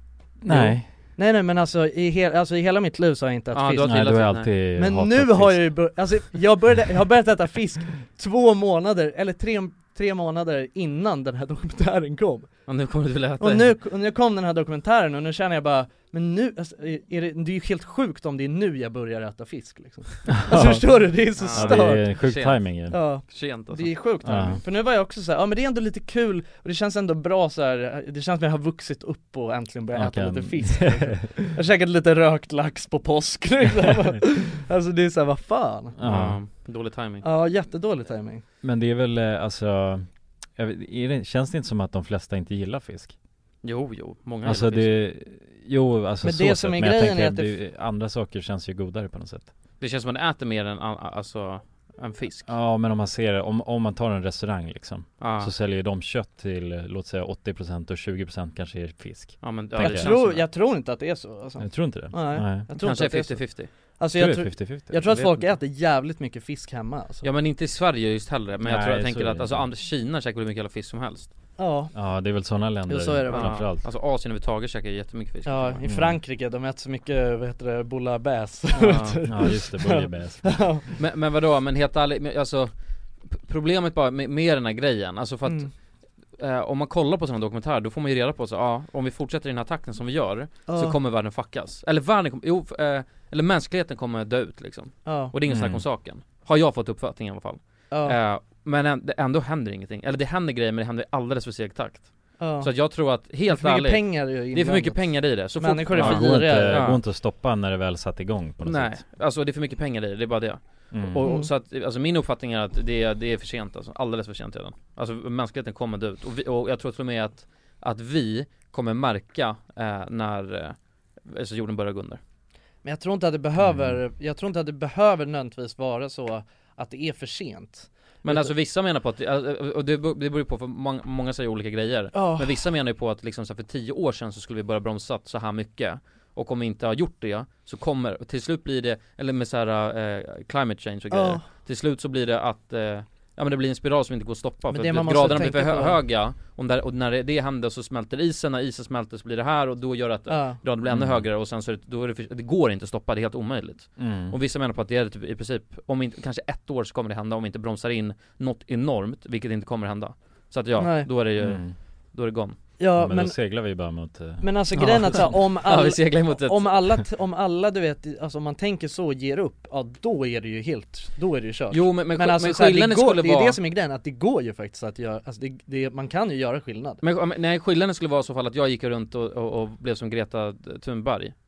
Nej, Nej nej men alltså i, he- alltså, i hela mitt liv så har jag inte ätit Ja, du fisk har- nej du har Nej. alltid Men hatat nu har fisk. jag ju bör- alltså, jag, började, jag har börjat äta fisk två månader, eller tre, tre månader innan den här dokumentären kom Ja, nu kommer du vilja äta Och det. nu, och nu kom den här dokumentären och nu känner jag bara Men nu, alltså, är det, det är ju helt sjukt om det är nu jag börjar äta fisk liksom Alltså förstår du? Det är så Ja, Ja, det är stört en sjuk Sent. timing ju Ja, Sent alltså. det är sjukt Ja. För nu var jag också såhär, ja men det är ändå lite kul och det känns ändå bra så här. det känns som jag har vuxit upp och äntligen börjat Man äta kan- lite fisk liksom. Jag käkade lite rökt lax på påsk liksom. Alltså det är såhär, vad fan? ja. Dålig timing. Ja, jättedålig timing. Men det är väl eh, alltså jag vet, är det, Känns det inte som att de flesta inte gillar fisk? Jo, jo, många Alltså det, det, jo alltså Men så det sett, som är men jag grejen tänker är att att det- det, andra saker känns ju godare på något sätt det känns som att man äter mer än an- alltså, en fisk Ja men om man ser, om, om man tar en restaurang liksom Ja, Så säljer de kött till, eh, låt säga 80% och 20% kanske är fisk ja men ja, Jag det Jag känns tror, som det. jag tror inte att det är så alltså. Jag tror inte det Nej. Jag tror Kanske inte att det är så. 50-50 Alltså Tror jag, det tror- är 50-50 jag tror att Jag vet folk inte. äter jävligt mycket fisk hemma alltså. Ja men inte i Sverige just heller, men jag Nej, tror jag så tänker är det att alltså, inte. andra, Kina käkar hur mycket jävla fisk som helst Ja, Ja det är väl sådana länder Jo, så är det väl. framförallt Alltså Asien överhuvudtaget käkar jättemycket fisk ja i Frankrike, de äter så mycket, vad heter det, bouillabaisse Ja. Ja just det, buljebäs Men, men vadå, men helt ärligt, men alltså p- Problemet bara med, med den här grejen, alltså för att Mm. eh, om man kollar på sådana dokumentärer då får man ju reda på så ja, om vi fortsätter i den här takten som vi gör så Ja, kommer världen fuckas. Eller världen kommer, jo, f- eh, eller mänskligheten kommer dö ut liksom. ja, Och det är ingen Mm. snack om saken. Har jag fått uppfattningen i alla fall. ja, Eh, men än- det- ändå händer ingenting. Eller det händer grejer men det händer i alldeles för seg takt. ja. Så att jag tror att, Det är helt för mycket ärligt, pengar ju det är för mycket inblandat. pengar i det. Så fort- Människor är för Ja. det går inte, giriga. Ja. går inte att stoppa när det väl satt igång på något Nej, sätt alltså det är för mycket pengar i det, det är bara det. mm. Och, Mm. och så att, alltså min uppfattning är att det, är- det är för sent alltså, alldeles för sent redan Alltså mänskligheten kommer dö ut och, vi, och jag tror till och med att, att vi kommer märka eh, när eh, alltså jorden börjar gå under Men jag tror inte att det behöver, Mm. jag tror inte att det behöver nödvändigtvis vara så att det är för sent Men alltså vissa menar på att, eh, och det beror det beror ju på för många, många säger olika grejer Ja, Men vissa menar ju på att liksom så här, för tio år sedan så skulle vi börja bromsat så här mycket Och om vi inte har gjort det så kommer, till slut blir det, eller med så här eh, climate change och grejer ja, Till slut så blir det att eh, Ja men det blir en spiral som inte går att stoppa Men för det att man man måste graderna blir för tänka hö- på- höga och, där, och när det, det händer så smälter isen, när isen smälter så blir det här och då gör det att ja, graden blir ännu Mm. högre och sen så är det, då är det, för, det går inte att stoppa, det är helt omöjligt Mm. Och vissa menar på att det är typ, i princip, om inte, kanske ett år så kommer det hända om vi inte bromsar in något enormt, vilket inte kommer hända Så att ja, Nej. då är det ju, Mm. då är det gone ja men, men, då seglar vi bara mot eh, men alltså grejen är att så här, om alltså- Ja alla, vi seglar mot ett, om alla, t- om alla du vet, alltså om man tänker så och ger upp, ja då är det ju helt, då är det ju kört jo men, men, Men alltså men så här, det, skillnaden går, skulle det är vara det som är grejen, att det går ju faktiskt att göra, alltså det, det, man kan ju göra skillnad Men men- nej, skillnaden skulle vara i så fall att jag gick runt och, och, och blev som Greta Thunberg